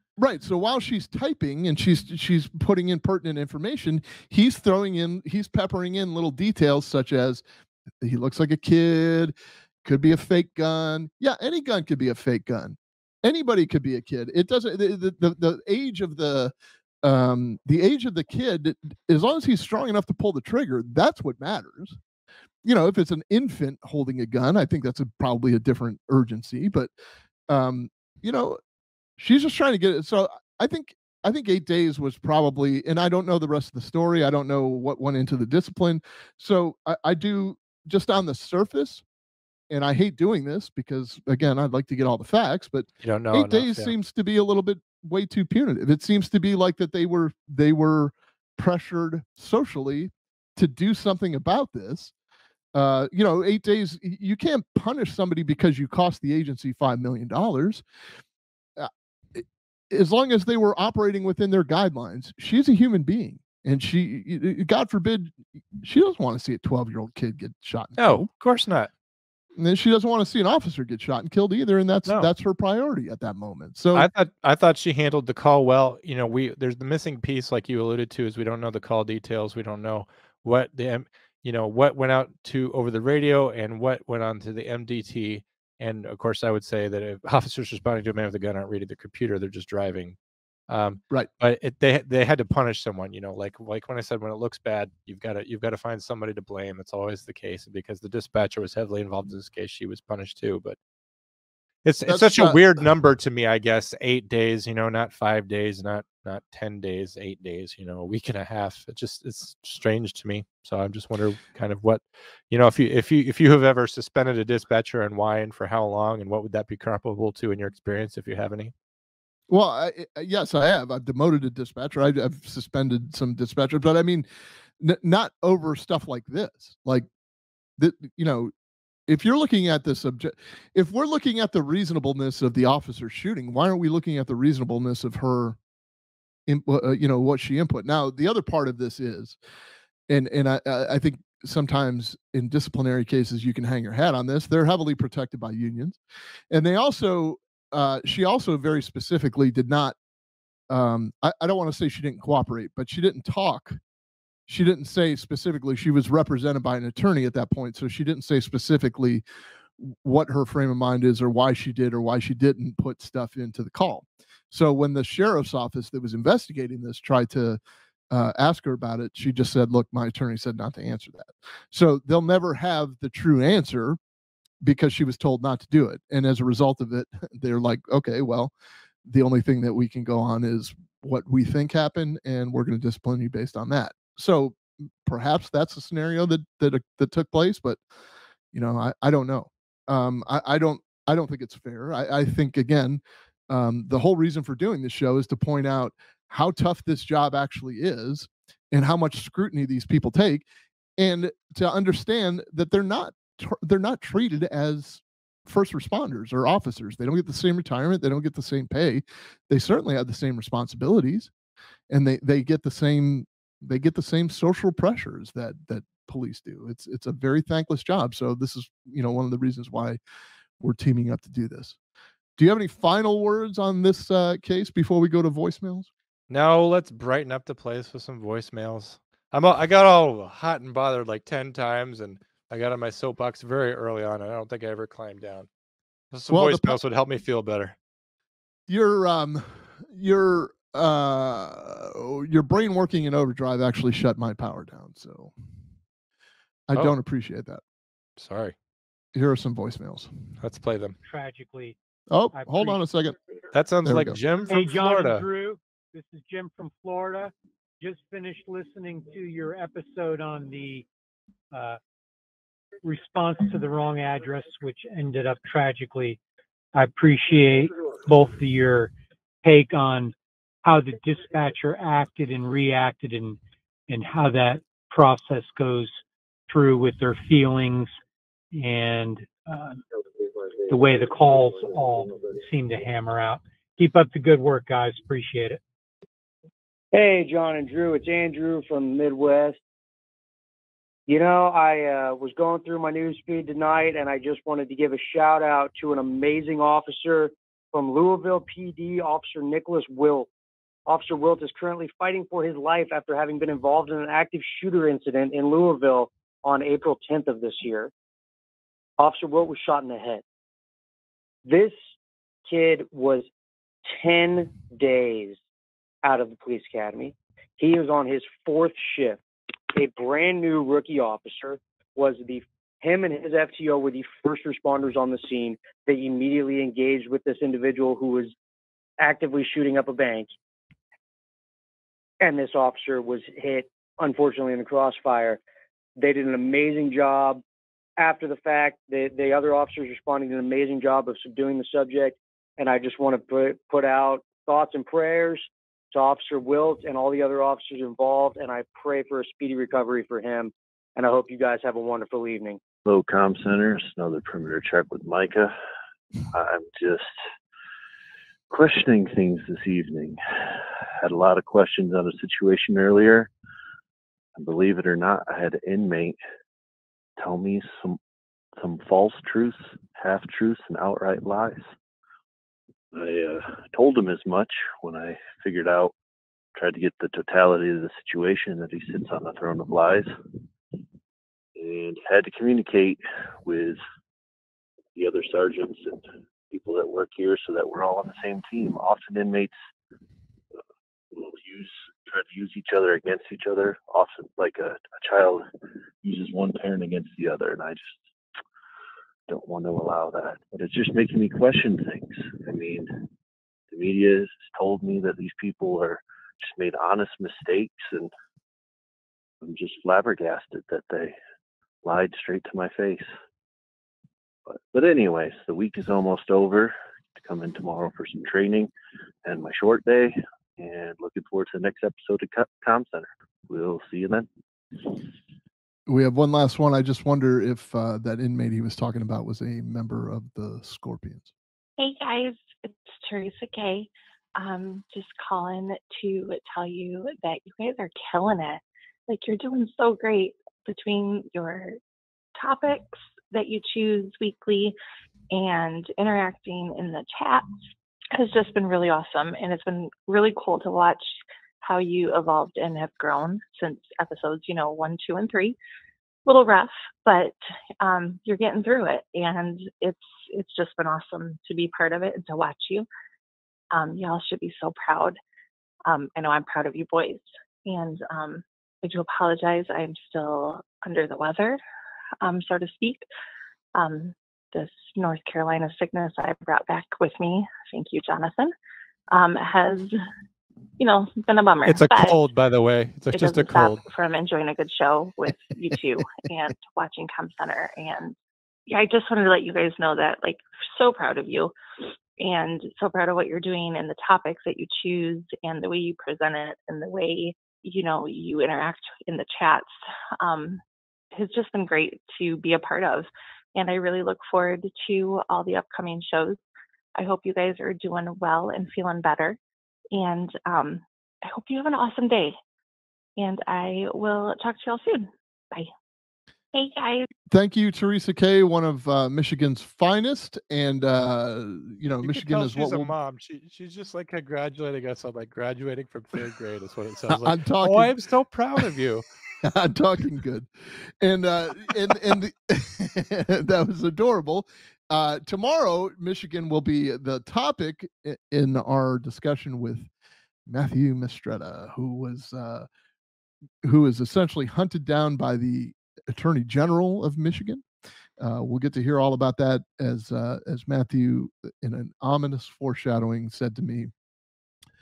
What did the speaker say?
right so while she's typing and she's she's putting in pertinent information he's throwing in he's peppering in little details such as he looks like a kid could be a fake gun yeah any gun could be a fake gun anybody could be a kid it doesn't the the, the, the age of the um the age of the kid as long as he's strong enough to pull the trigger that's what matters you know if it's an infant holding a gun i think that's a, probably a different urgency but um you know she's just trying to get it so i think i think eight days was probably and i don't know the rest of the story i don't know what went into the discipline so i, I do just on the surface and i hate doing this because again i'd like to get all the facts but you don't know. eight enough, days yeah. seems to be a little bit way too punitive it seems to be like that they were they were pressured socially to do something about this uh you know eight days you can't punish somebody because you cost the agency five million dollars uh, as long as they were operating within their guidelines she's a human being and she god forbid she doesn't want to see a 12 year old kid get shot No, killed. of course not. and then she doesn't want to see an officer get shot and killed either and that's No. that's her priority at that moment so I thought I thought she handled the call well. You know, we there's the missing piece, like you alluded to, is we don't know the call details. We don't know what the you know what went out to over the radio and what went on to the MDT. And of course, I would say that if officers responding to a man with a gun aren't reading the computer, they're just driving. Um, Right. But it, they they had to punish someone. You know, like like when I said when it looks bad, you've got to you've got to find somebody to blame. It's always the case. Because the dispatcher was heavily involved in this case, she was punished too. But it's it's That's such a weird number to me. I guess eight days. You know, not five days, not not 10 days, eight days, you know, a week and a half. It just it's strange to me. So I'm just wondering kind of what, you know, if you if you if you have ever suspended a dispatcher and why and for how long and what would that be comparable to in your experience if you have any? Well, I, yes, I have. I've demoted a dispatcher. I, I've suspended some dispatchers, but I mean, n- not over stuff like this. Like, the, you know, if you're looking at the subject, if we're looking at the reasonableness of the officer shooting, why aren't we looking at the reasonableness of her, in, uh, you know, what she input? Now, the other part of this is, and and I I I think sometimes in disciplinary cases you can hang your hat on this. They're heavily protected by unions, and they also uh, she also very specifically did not. Um, I, I don't want to say she didn't cooperate, but she didn't talk. She didn't say specifically she was represented by an attorney at that point, so she didn't say specifically what her frame of mind is or why she did or why she didn't put stuff into the call. So when the sheriff's office that was investigating this tried to uh, ask her about it, she just said, "Look, my attorney said not to answer that." So they'll never have the true answer because she was told not to do it. And as a result of it, they're like, okay, well, the only thing that we can go on is what we think happened, and we're going to discipline you based on that. So perhaps that's a scenario that that that took place, but you know, I I don't know. Um, I I don't I don't think it's fair. I I think again, um, the whole reason for doing this show is to point out how tough this job actually is and how much scrutiny these people take and to understand that they're not they're not treated as first responders or officers. They don't get the same retirement they don't get the same pay they certainly have the same responsibilities and they they get the same they get the same social pressures that that police do. It's it's a very thankless job. So this is you know one of the reasons why we're teaming up to do this do you have any final words on this uh, case before we go to voicemails No, let's brighten up the place with some voicemails. I'm all, I got all hot and bothered like 10 times and I got on my soapbox very early on. and I don't think I ever climbed down. Some Well, the voicemails would help me feel better. your um your uh your brain working in overdrive actually shut my power down so i Oh. don't appreciate that Sorry. here are some voicemails Let's play them. tragically. Oh I hold on a second That sounds There like. Jim from Florida. Hey, John Florida. Drew. This is Jim from Florida. Just finished listening to your episode on the uh, response to the wrong address, which ended up tragically. I appreciate both of your take on how the dispatcher acted and reacted and and how that process goes through with their feelings and uh, the way the calls all seem to hammer out. Keep up the good work, guys. Appreciate it. Hey, John and Drew. It's Andrew from Midwest. You know, I uh, was going through my news feed tonight, and I just wanted to give a shout out to an amazing officer from Louisville PD, Officer Nickolas Wilt. Officer Wilt is currently fighting for his life after having been involved in an active shooter incident in Louisville on April 10th of this year. Officer Wilt was shot in the head. This kid was 10 days out of the police academy. He was on his fourth shift. A brand new rookie officer was the him and his FTO were the first responders on the scene. They immediately engaged with this individual who was actively shooting up a bank. And this officer was hit, unfortunately, in the crossfire. They did an amazing job. After the fact, the, the other officers responding did an amazing job of subduing the subject. And I just want to put, put out thoughts and prayers to Officer Wilt and all the other officers involved, and I pray for a speedy recovery for him. And I hope you guys have a wonderful evening. Hello, Comm Center. It's another perimeter check with Micah. I'm just questioning things this evening. Had a lot of questions on a situation earlier. And believe it or not, I had an inmate tell me some some false truths, half truths, and outright lies. I uh, told him as much when I figured out, tried to get the totality of the situation that he sits on the throne of lies, and had to communicate with the other sergeants and people that work here so that we're all on the same team. Often inmates uh, will use to use each other against each other. Often, like a, a child uses one parent against the other, and I just don't want to allow that. But it's just making me question things. I mean, the media has told me that these people are just made honest mistakes, and I'm just flabbergasted that they lied straight to my face. But but anyways, the week is almost over. To come in tomorrow for some training and my short day, and looking forward to the next episode of Comm Center. We'll see you then. We have one last one. I just wonder if uh, that inmate he was talking about was a member of the Scorpions. Hey guys, it's Teresa Kay. Um, just calling to tell you that you guys are killing it. Like you're doing so great between your topics that you choose weekly and interacting in the chats has just been really awesome and it's been really cool to watch how you evolved and have grown since episodes you know one two and three. A little rough but um, you're getting through it and it's it's just been awesome to be part of it and to watch you. Um, y'all should be so proud. Um, i know i'm proud of you boys and um, i do apologize. I'm still under the weather um, so to speak. Um, this North Carolina sickness I brought back with me, thank you, Jonathan, um, has, you know, been a bummer. It's a but cold, by the way. It's it just a cold. from enjoying a good show with you two and watching Comm Center. And yeah, I just wanted to let you guys know that, like, so proud of you and so proud of what you're doing and the topics that you choose and the way you present it and the way, you know, you interact in the chats. Um, has just been great to be a part of and I really look forward to all the upcoming shows. I hope you guys are doing well and feeling better. And um, I hope you have an awesome day. And I will talk to y'all soon. Bye. Hey, guys. Thank you, Teresa Kay, one of uh, Michigan's finest, and uh, you know You Michigan tell is she's what a we'll mom. She she's just like congratulating us on like graduating from third grade. Is what it sounds like. I'm talking. Oh, I'm so proud of you. I'm talking good, and uh, and and the, that was adorable. Uh, tomorrow, Michigan will be the topic in our discussion with Matthew Mistretta, who was uh, who is essentially hunted down by the Attorney General of Michigan. Uh, we'll get to hear all about that as uh, as Matthew, in an ominous foreshadowing, said to me